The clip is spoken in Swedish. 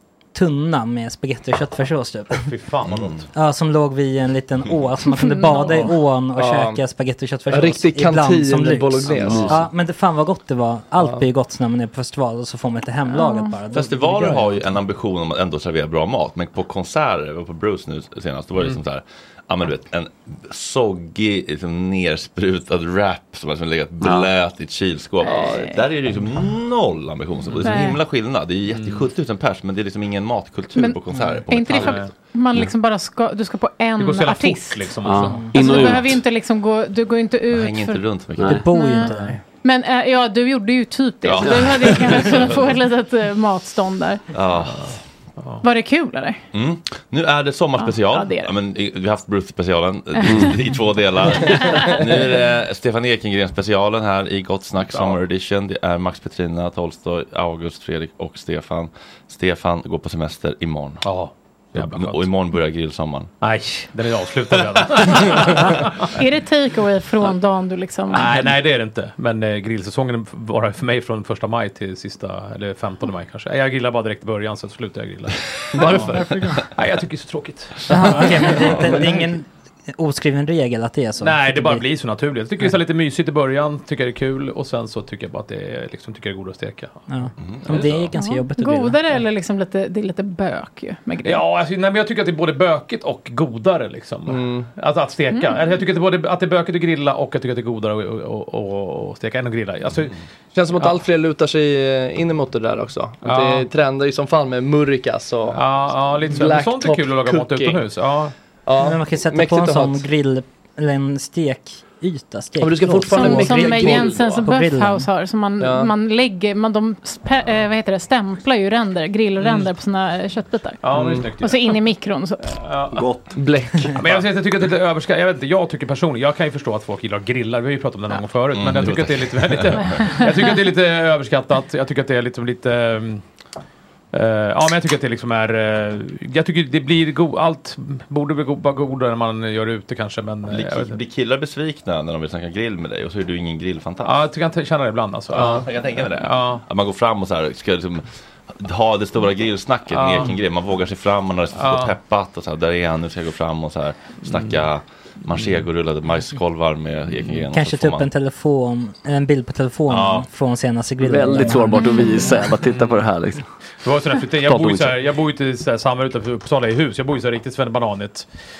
tunna med spagetti och köttfärssås typ. Fy fan vad gott. Ja, som låg vid en liten å, så man kunde bada i ån och Ja. käka spagetti och köttfärssås. En riktig ibland som kantin lyx. bolognese. Ja, men det fan vad gott det var. Allt blir ju gott när man är på festival och så får man inte hemlaget bara. Då- Festivaler det- har ju en ambition om att ändå servera bra mat. Men på konserter, jag var på Bruce nu senast, då var det Mm. liksom så här. Ja men du vet, en soggig, liksom nersprutad wrap som har liksom legat blöt i ett kylskåp. Där är det liksom noll ambition. Det är så Nej. Mm. himla skillnad. Det är ju jätte 70 000 pers men det är liksom ingen matkultur Men på konserter. På Är inte det metaller. för man liksom bara ska, du ska på Det en går så jävla artist? fort liksom. Ja. Också. In Alltså, och du behöver ju ut. inte liksom gå, du går ju inte Man ut. hänger för, inte runt så mycket. Det bor ju inte där. Men eh, ja, du gjorde ju typ det. Ja. Så du hade ju kanske kunnat få ett litet eh, matstånd där. Ja. Var det kul eller? Mm. Nu är det sommarspecial. Ja, Ja, ja, det är det. men, i- vi har haft Bruce-specialen eh, i, i två delar. nu är det eh, Stefan Ekengren-specialen här i Gott Snack Summer Edition. Det är Max Petrina, Tolstoj, August, Fredrik och Stefan. Stefan går på semester imorgon. Ja, och imorgon börjar grillsommaren. Nej, den är avslutad redan. Är det takeaway från dagen du liksom... nej, nej, det är det inte. Men eh, grillsäsongen varar för mig från första maj till sista, eller 15 maj kanske. Jag grillar bara direkt i början, sen slutar jag grilla. Varför? Varför då? nej, jag tycker det är så tråkigt. Jaha, okej, men det, det, det är ingen oskriven regel att det är så? Nej, det bara blir blir så naturligt. Jag tycker det är så här lite mysigt i början, tycker det är kul och sen så tycker jag bara att det är, liksom, tycker jag det är godare att steka. Ja. Men det är ganska Ja. jobbigt att grilla. Godare eller liksom lite, det är lite bök ju med grejer. Ja, alltså, nej, men jag tycker att det är både bökigt och godare liksom. Alltså att steka. Mm. Eller Jag tycker att det, är både, att det är bökigt att grilla och jag tycker att det är godare att och, och, och steka än att grilla. Alltså, Känns som att Ja. allt fler lutar sig eh, in emot det där också. Att Ja. Det trendar ju som fan med murkas och Ja, ja lite så. Men sånt är kul att laga mat utomhus. Ja. Ja, Men man kan ju sätta på mäktigt en att sån ha ett- grill, eller en stekyta, steklås. men du ska fortfarande på Som, som grill- Jensens på grillen. Böffhaus har, som man, Ja. man lägger, man, de spä, eh, vad heter det, stämplar ju ränder, grillränder på sina eh, köttbitar. Mm. Ja, men det är snyggt ju. Och så in i mikron. Så. Gott. Bläck. Men jag, jag tycker att det är lite överskattat. Jag vet inte, jag tycker personligen, jag kan ju förstå att folk gillar grillar. Vi har ju pratat om det någon gång förut. Men Mm, jag jo, tycker att det är tack. lite, lite Jag tycker att det är lite överskattat. Jag tycker att det är liksom lite... ehm, eh, ja, men jag tycker att det liksom är... eh, jag tycker det blir go- Allt borde bli go- vara godare när man gör det ute kanske, men... eh, jag vet Blir, inte. blir killar besvikna när de vill snacka grill med dig och så är du ingen grillfantast? Ja, jag tycker jag kan känna det ibland alltså. Ja, jag kan tänka mig det. Att man går fram och så här, ska liksom ha det stora grillsnacket Ja. med egen grill. Man vågar sig fram, man har Ja. ja. peppat och så här, där är han, nu ska jag gå fram och så här snacka manchegorullade majskolvar med Ekengren. Kanske ta upp en telefon, en bild på telefonen från senaste grillen. Väldigt sårbart att visa. Bara titta på det här liksom. Det var sådär, för det- Prata jag bor om ju det. såhär, jag bor ju inte såhär, samma utanför Uppsala i hus. Jag bor ju såhär riktigt svennebananigt.